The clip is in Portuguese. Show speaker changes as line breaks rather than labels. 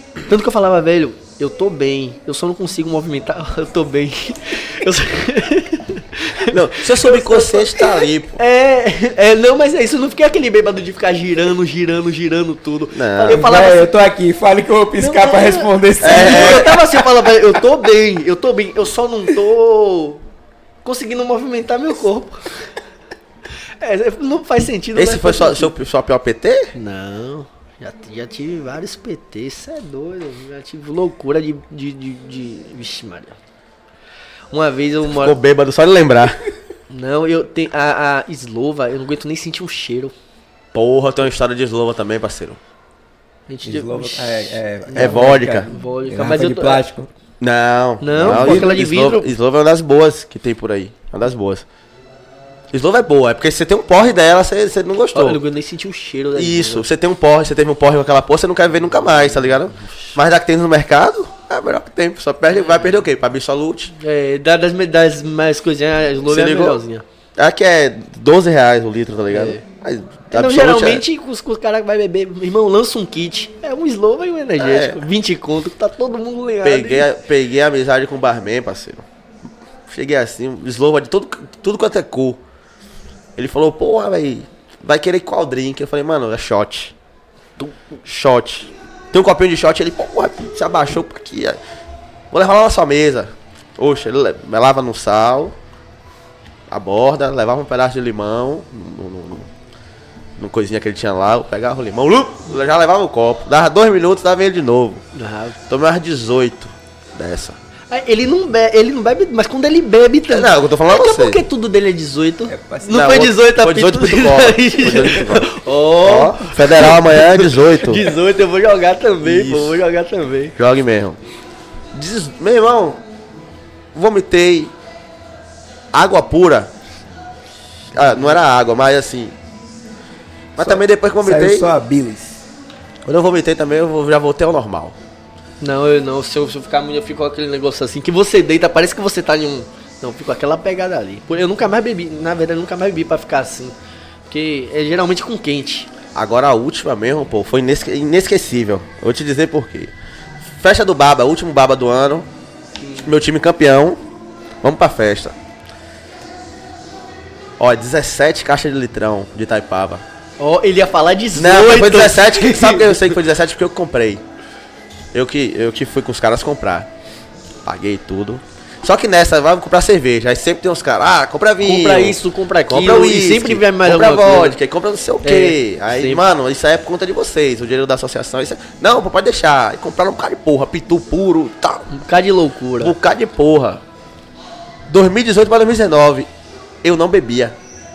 Tanto que eu falava, velho, eu tô bem, eu só não consigo movimentar, eu tô bem. Eu só-
Não, seu subconsciente tá ali, pô.
É, é, não, mas é isso, eu não fiquei aquele bêbado de ficar girando, girando, girando tudo.
Não. É,
eu falava
Véi,
assim,
eu tô aqui, fale que eu vou piscar
Não,
pra
é-
responder sim.
eu tava assim, eu falava, eu tô bem, eu tô bem, eu só não tô conseguindo movimentar meu corpo. É, não é faz sentido.
Esse
mas
foi
faz
sua,
sentido.
seu, sua pior PT?
Não, já, já tive vários PT, isso é doido, já tive loucura de, de, de, de... Vixe Maria. Uma vez eu moro...
Ficou bêbado só de lembrar.
Não, eu tenho... A, a eslova, eu não aguento nem sentir um cheiro.
Porra, tem uma história de eslova também, parceiro.
A gente
Eslovo-
Vixe.
É vodka.
Vodka,
Garrafa
mas eu
de
tô-
plástico.
Não.
Não, pô, aquela de
Eslova-
vidro.
Eslova é uma das boas que tem por aí. Uma das boas. Eslova é boa, é porque você tem um porre dela, você, você não
Olha, eu
gostou.
não nem senti o cheiro da
Isso, você tem um porre, você teve um porre com aquela porra, você não quer ver nunca mais, tá ligado? Mas da que tem no mercado, é a melhor que tem. Só perde, vai perder o quê? Pra absolute.
É, da- das, me- das mais coisinhas, a Slow
Você
é a
ligou?
melhorzinha.
A que é 12 reais o litro, tá ligado?
É.
Mas
Não,
Absolute
geralmente os, os caras que vai beber, meu irmão, lança um kit. É um Slow e um energético. 20 conto, que tá todo mundo
é-
ligado.
Peguei, a- peguei a amizade com o barman, parceiro. Cheguei assim, eslova de tudo, tudo quanto é cu. Ele falou, porra, velho, vai querer qual drink? Eu falei, mano, é shot. Tu- Shot. Tem um copinho de shot, ele, porra, se abaixou porque. é, Vou levar lá na sua mesa. Oxe, ele le- lava no sal, a borda, levava um pedaço de limão, no, no- no- no coisinha que ele tinha lá, eu pegava o limão, lup, já levava no copo. Dava dois minutos, dava ele de novo.
Ah,
Tomei umas 18 dessa.
ah, ele, não bebe, ele não bebe, mas quando ele bebe também.
Não, é eu tô falando
Até
pra você.
porque tudo dele é 18.
É pra-
não,
Não,
foi
outro-
18 a
foi 18
pito.
pro bola, foi 18 pro
Ó,
Ó, federal amanhã é 18.
18 eu vou jogar também, pô,
Isso.
vou jogar também.
Jogue mesmo. Diz- Meu irmão, vomitei água pura. Ah, não era água, mas assim. Mas também depois que vomitei,
Saiu só a bilis.
quando eu vomitei também, eu vou- já voltei ao normal.
Não, eu não. Se eu, se eu ficar muito, eu fico com aquele negócio assim que você deita, parece que você tá em um. Não, fico aquela pegada ali. Por- Eu nunca mais bebi, na verdade, eu nunca mais bebi pra ficar assim. Porque é geralmente com quente.
Agora a última mesmo, pô, foi inesque- inesquecível. Eu Vou te dizer por quê. Festa do Baba, último Baba do ano. Meu time campeão. Vamos pra festa. Ó, 17 caixas de litrão de Taipava.
Ó, ele ia falar 18.
Não, foi 17, que, sabe que eu sei que foi 17 porque eu comprei. Eu que, eu que fui com os caras comprar. Paguei tudo. Só que nessa, vai comprar cerveja. Aí sempre tem uns caras, ah, compra vinho.
Compra isso, compra aquilo.
Compra
e
uísque,
sempre vem mais
compra
alguma coisa.
vodka, compra não sei o quê.
É,
aí,
sempre.
mano, isso aí é por conta de vocês, o dinheiro da associação. Isso é- Não, pô, pode deixar. Aí compraram um bocado de porra, pitu puro, tal.
Um bocado de loucura.
Um bocado de porra. 2018 para 2019, eu não bebia.